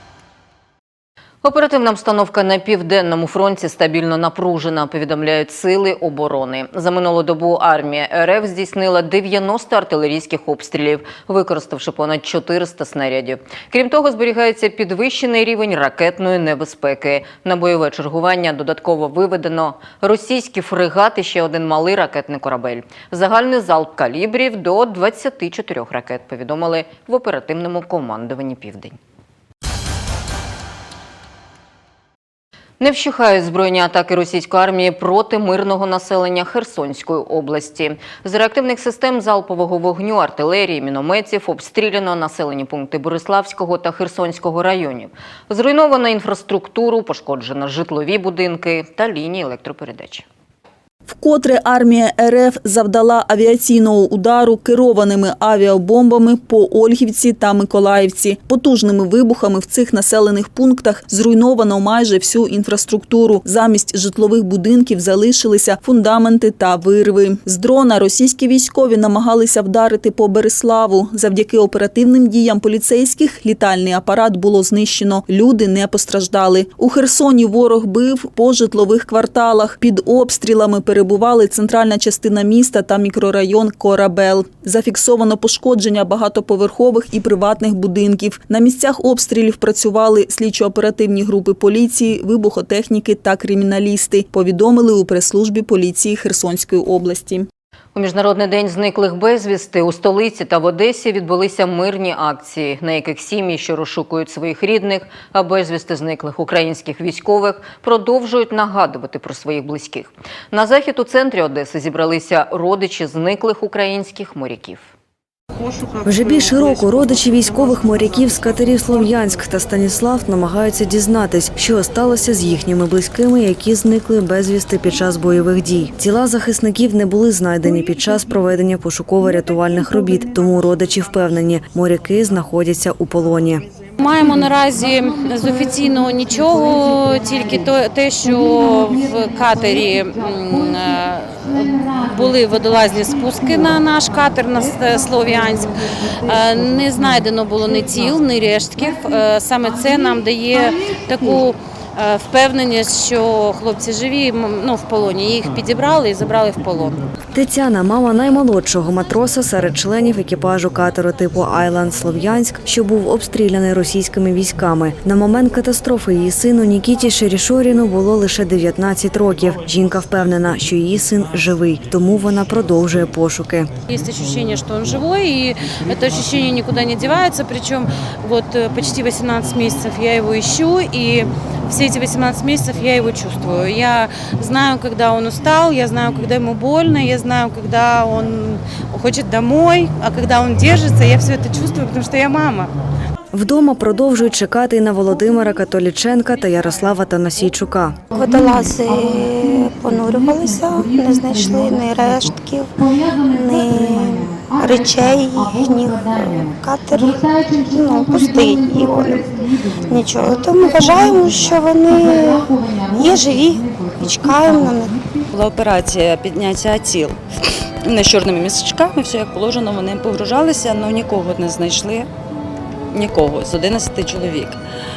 Оперативна обстановка на південному фронті стабільно напружена, повідомляють сили оборони. За минулу добу армія РФ здійснила 90 артилерійських обстрілів, використавши понад 400 снарядів. Крім того, зберігається підвищений рівень ракетної небезпеки. На бойове чергування додатково виведено російські фрегати, ще один малий ракетний корабель. Загальний залп калібрів до 24 ракет. Повідомили в оперативному командуванні Південь. Не вщухають збройні атаки російської армії проти мирного населення Херсонської області. З реактивних систем залпового вогню, артилерії, мінометів обстріляно населені пункти Бориславського та Херсонського районів. Зруйновано інфраструктуру, пошкоджено житлові будинки та лінії електропередач. Вкотре армія РФ завдала авіаційного удару керованими авіабомбами по Ольгівці та Миколаївці. Потужними вибухами в цих населених пунктах зруйновано майже всю інфраструктуру. Замість житлових будинків залишилися фундаменти та вирви. З дрона російські військові намагалися вдарити по Береславу. Завдяки оперативним діям поліцейських літальний апарат було знищено. Люди не постраждали. У Херсоні ворог бив по житлових кварталах. Під обстрілами перебували центральна частина міста та мікрорайон Корабел. Зафіксовано пошкодження багатоповерхових і приватних будинків. На місцях обстрілів працювали слідчо-оперативні групи поліції, вибухотехніки та криміналісти. Повідомили у прес-службі поліції Херсонської області. У міжнародний день зниклих безвісти у столиці та в Одесі відбулися мирні акції, на яких сім'ї, що розшукують своїх рідних, а безвісти зниклих українських військових, продовжують нагадувати про своїх близьких. На захід у центрі Одеси зібралися родичі зниклих українських моряків. Вже більше року родичі військових моряків з катерів Слов'янськ та Станіслав намагаються дізнатись, що сталося з їхніми близькими, які зникли безвісти під час бойових дій. Тіла захисників не були знайдені під час проведення пошуково-рятувальних робіт, тому родичі впевнені, моряки знаходяться у полоні. Маємо наразі з офіційного нічого, тільки то- те, що в катері е, були водолазні спуски на наш катер на Слов'янськ. Е, Не знайдено було ні тіл, ні рештків. Е, Саме це нам дає таку впевненість, що хлопці живі, ну в полоні. Їх підібрали і забрали в полон. Тетяна, мама наймолодшого матроса серед членів екіпажу катеру типу Айланд Слов'янськ, що був обстріляний російськими військами. На момент катастрофи її сину Нікіті Шерішоріну було лише 19 років. Жінка впевнена, що її син живий, тому вона продовжує пошуки. Есть ощущение, что он живой, и это ощущение никуда не девается. Причем вот э, почти 18 месяцев я его ищу, и все эти 18 месяцев я его чувствую. Я знаю, когда он устал, я знаю, когда ему больно, я знаю, когда он хочет домой, а когда он держится, я все это чувствую, потому что я мама. Вдома продовжують чекати і на Володимира Католіченка та Ярослава Танасійчука. Водолази понурювалися, не знайшли ні рештків, ні речей їхніх. Катер ну, пустий його нічого. Тому вважаємо, що вони є живі і чекаємо на них. Була операція підняття тіл. Вони з чорними місячками, все як положено, вони погружалися, але нікого не знайшли. Нікого з 11 чоловік.